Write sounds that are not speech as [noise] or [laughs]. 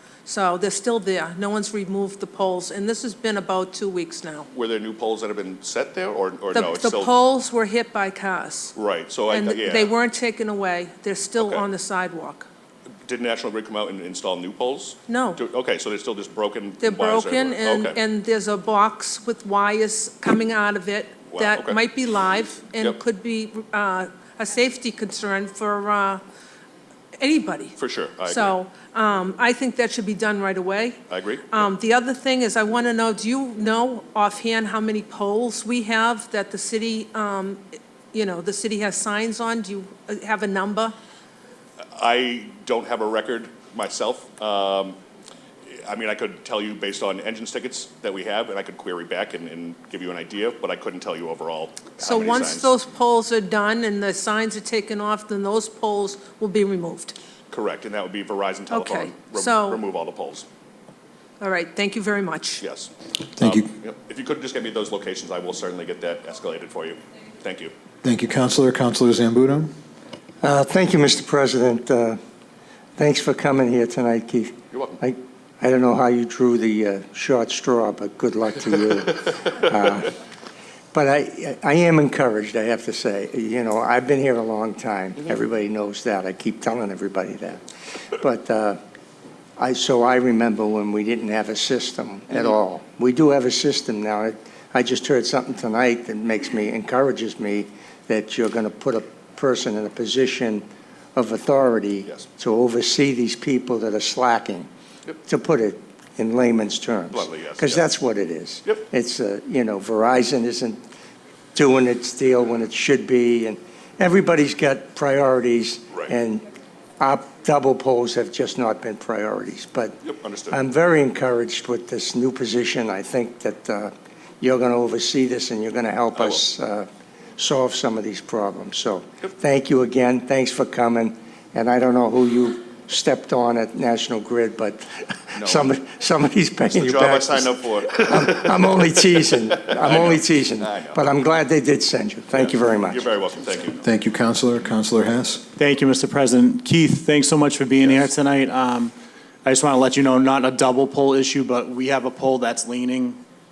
so they're still there. No one's removed the poles, and this has been about two weeks now. Were there new poles that have been set there, or, or The- no? it's The still- poles were hit by cars, Right, so I, and they yeah. weren't taken away. They're still Okay. on the sidewalk. Did National Grid come out and install new poles? No. Do- Okay, so they're still just broken They're wires broken, everywhere. and, Okay. and there's a box with wires coming out of it Wow, okay. that might be live and Yep. could be uh, a safety concern for uh, anybody. For sure, I agree. So um, I think that should be done right away. I agree. Um, The other thing is, I want to know, do you know offhand how many poles we have that the city, um, you know, the city has signs on? Do you uh, have a number? I don't have a record myself. Um, I mean, I could tell you based on engines tickets that we have, and I could query back and, and give you an idea, but I couldn't tell you overall So how many once signs. those poles are done and the signs are taken off, then those poles will be removed. Correct, and that would be Verizon Telephone. re- so- Remove all the poles, All right, thank you very much. yes. Thank you. Um, yep. If you could just get me those locations, I will certainly get that escalated for you. Thank you. Thank you, Counselor. Counselor Zambudo? Uh, Thank you, Mr. President. Uh, Thanks for coming here tonight, Keith. You're welcome. I I don't know how you drew the uh, short straw, but good luck to you. [laughs] Uh, But I I am encouraged, I have to say. You know, I've been here a long time. Everybody knows that. I keep telling everybody that. But uh, I, so I remember when we didn't have a system at Mm-hmm. all. We do have a system now. I- I just heard something tonight that makes me, encourages me that you're going to put a person in a position of authority Yes. to oversee these people that are slacking, Yep. to put it in layman's terms. Bluntly, yes, Because yeah. that's what it is. Yep. It's, uh, you know, Verizon isn't doing its deal when it should be, and everybody's got priorities. Right. And our double poles have just not been priorities. But Yep, understood. I'm very encouraged with this new position. I think that uh, you're going to oversee this, and you're going to help I will. us uh, solve some of these problems. So Yep. thank you again. Thanks for coming. And I don't know who you stepped on at National Grid, but [laughs] No. some- somebody's It's paying the you job I back. signed up for. I'm [laughs] only teasing. I'm only teasing. I know. But I'm glad they did send you. Thank you very much. You're very welcome, thank you. Thank you, Counselor. Counselor Hess? Thank you, Mr. President. Keith, thanks so much for being here tonight. Um, I just want to let you know, not a double pole issue, but we have a pole that's leaning